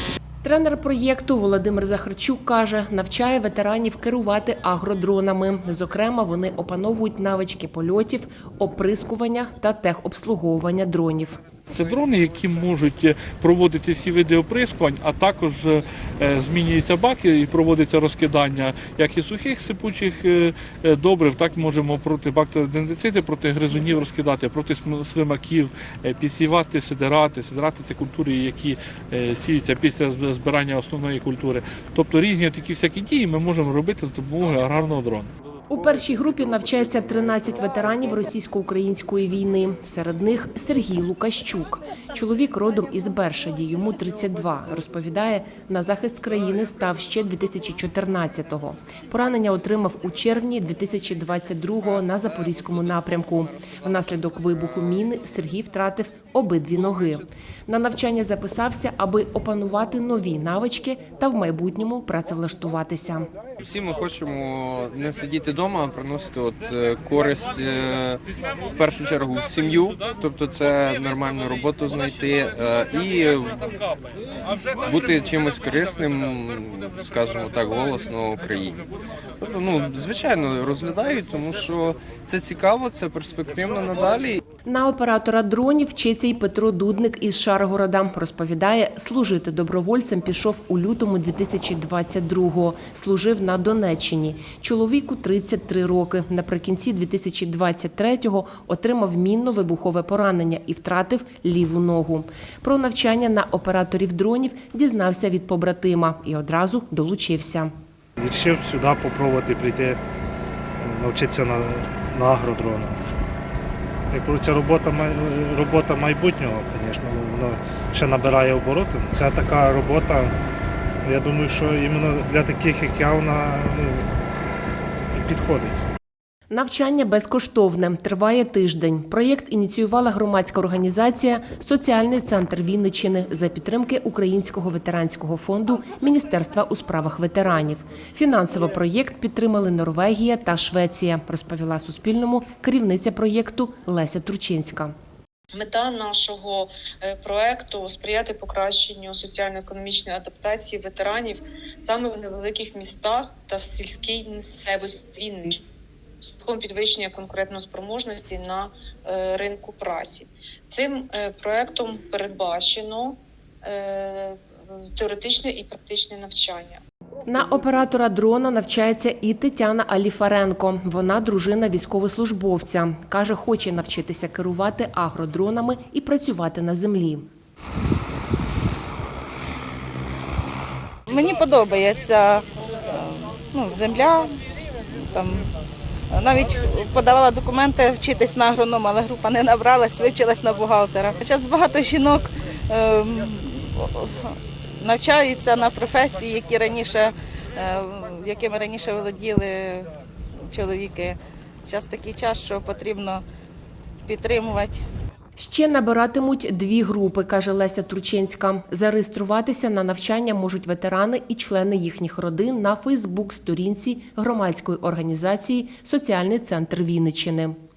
Тренер проєкту Володимир Захарчук каже, навчає ветеранів керувати агродронами. Зокрема, вони опановують навички польотів, оприскування та техобслуговування дронів. Це дрони, які можуть е, проводити всі види оприскувань, а також е, е, змінюються баки і проводиться розкидання як і сухих сипучих добрив, так можемо проти бактеріодендроцити, проти гризунів розкидати, проти е, підсівати сидирати. Сидирати це культури, які сіються після збирання основної культури. Тобто різні такі всякі дії ми можемо робити з допомогою аграрного дрона. У першій групі навчається 13 ветеранів російсько-української війни. Серед них Сергій Лукащук. Чоловік родом із Бершаді, йому 32. Розповідає, на захист країни став ще 2014-го. Поранення отримав у червні 2022-го на Запорізькому напрямку. Внаслідок вибуху міни Сергій втратив обидві ноги. На навчання записався, аби опанувати нові навички та в майбутньому працевлаштуватися. Всі ми хочемо не сидіти вдома, а приносити от е, користь е, в першу чергу в сім'ю, тобто це нормальну роботу знайти е, і бути чимось корисним, скажімо так, голосно Україні. Тобто, ну звичайно, розглядають, тому що це цікаво, це перспективно надалі. На оператора дронів вчиться й Петро Дудник із Шаргорода. Розповідає, служити добровольцем пішов у лютому 2022-го. Служив на Донеччині. Чоловіку 33 роки. Наприкінці 2023-го отримав мінно-вибухове поранення і втратив ліву ногу. Про навчання на операторів дронів дізнався від побратима і одразу долучився. Вирішив сюди спробувати прийти, навчитися на, на агродрона. Як кажуть, робота, робота майбутнього, звісно, ну, воно ще набирає обороти. Це така робота, я думаю, що іменно для таких, як я, вона ну, підходить. Навчання безкоштовне, триває тиждень. Проєкт ініціювала громадська організація Соціальний центр Вінниччини за підтримки Українського ветеранського фонду Міністерства у справах ветеранів. Фінансово проєкт підтримали Норвегія та Швеція, розповіла Суспільному керівниця проєкту Леся Турчинська. Мета нашого е, проекту сприяти покращенню соціально-економічної адаптації ветеранів саме в невеликих містах та сільській місцевості Вінниччини шляхом підвищення конкурентоспроможності на е, ринку праці. Цим е, проектом передбачено е, теоретичне і практичне навчання. На оператора дрона навчається і Тетяна Аліфаренко. Вона дружина військовослужбовця. Каже, хоче навчитися керувати агродронами і працювати на землі. Мені подобається ну, земля. Там, навіть подавала документи вчитись на агроном, але група не набралась, вивчилась на бухгалтера. Зараз багато жінок ем, навчаються на професії, які раніше, е, якими раніше володіли чоловіки. Зараз такий час, що потрібно підтримувати. Ще набиратимуть дві групи, каже Леся Турченська. Зареєструватися на навчання можуть ветерани і члени їхніх родин на Фейсбук-сторінці громадської організації Соціальний центр Вінниччини.